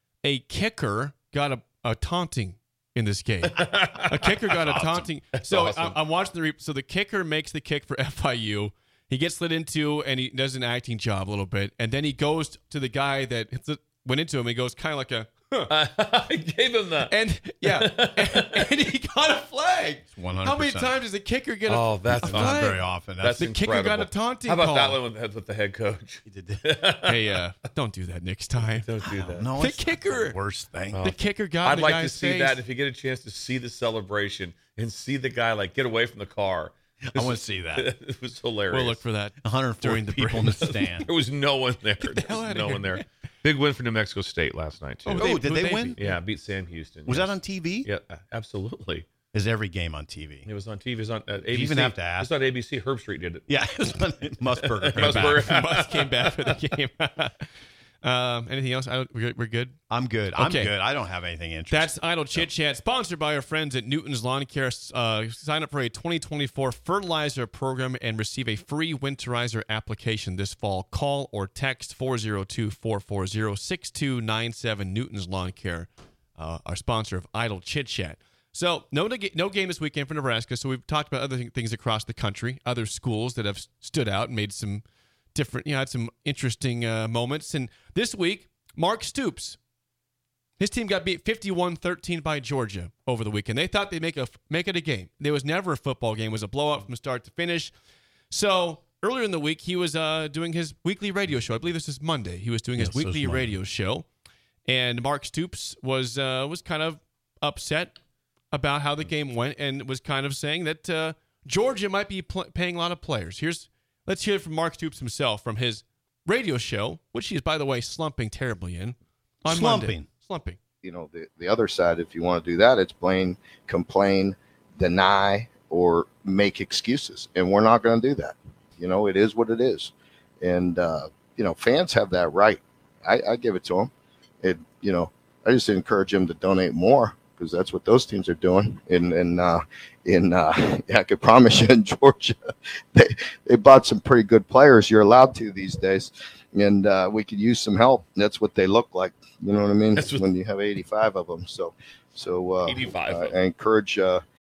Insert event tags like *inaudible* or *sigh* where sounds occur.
a kicker got a, a taunting in this *laughs* game. a kicker got a taunting. So awesome. I, I'm watching the re- so the kicker makes the kick for *laughs* FIU. He gets slid into and he does an acting job a little bit, and then he goes to the guy that hit the- went into him. He goes kind of like a. Huh. *laughs* I gave him the. And yeah, *laughs* and, and he got a flag. 100%. How many times does a kicker get a? Oh, that's a not flag? Not very often. That's That's, The kicker incredible. got a taunting How about call. that one with, the- with the head coach? Hey, uh, don't do that next time. Don't do that. no, The it's not kicker. worst thing. The kicker got. Oh, I'd the like to guy's see face. that if you get a chance to see the celebration and see the guy like get away from the car. I want to see *laughs* that. *laughs* it was hilarious. We'll look for that. 140 During the people in the break. *laughs* stand. There was no one there. There hell was outta no here. one there. Big win for New Mexico State last night too. Oh, Oh, did who they they win? yeah, beat Sam Houston. Was yes. that on TV? Yeah, absolutely. Is every game on TV? It was on TV. It was on uh, ABC. even have to ask? It's on ABC. Herb Street did it. Yeah, *laughs* it was on Musburger. came back. Musburger. Musk came back *laughs* for the game. *laughs* um, anything else? I don't, we're, good- we're good. I'm good. I'm Okay. good. I don't have anything interesting. That's Idle Chit Chat, sponsored by our friends at Newton's Lawn Care. Uh, sign up for a 2024 fertilizer program and receive a free winterizer application this fall. Call or text 402 440 6297 Newton's Lawn Care, uh, our sponsor of Idle Chit Chat. So, no, neg- no game this weekend for Nebraska. So, we've talked about other th- things across the country, other schools that have s- stood out and made some different, you know, had some interesting uh, moments. And this week, Mark Stoops his team got beat 51-13 by Georgia over the weekend. They thought they'd make a make it a game. There was never a football game. It was a blowout from start to finish. So earlier in the week, he was uh, doing his weekly radio show. I believe this is Monday. He was doing Yes, his this is weekly Monday. radio show, and Mark Stoops was uh, was kind of upset about how the game went and was kind of saying that uh, Georgia might be pl- paying a lot of players. Here's let's hear it from Mark Stoops himself from his radio show, which he is by the way slumping terribly in. On Monday. Slumping. slumping. you know the, the other side if you want to do that it's blame complain deny or make excuses and we're not going to do that you know it is what it is and uh, you know fans have that right i, I give it to them it you know i just encourage them to donate more because that's what those teams are doing and and uh in uh *laughs* i could *laughs* promise you in georgia they they bought some pretty good players you're allowed to these days and uh, we could use some help. That's what they look like. You know what I mean? That's what- when you have 85 of them. So, so uh, 85 I, of I encourage. Uh,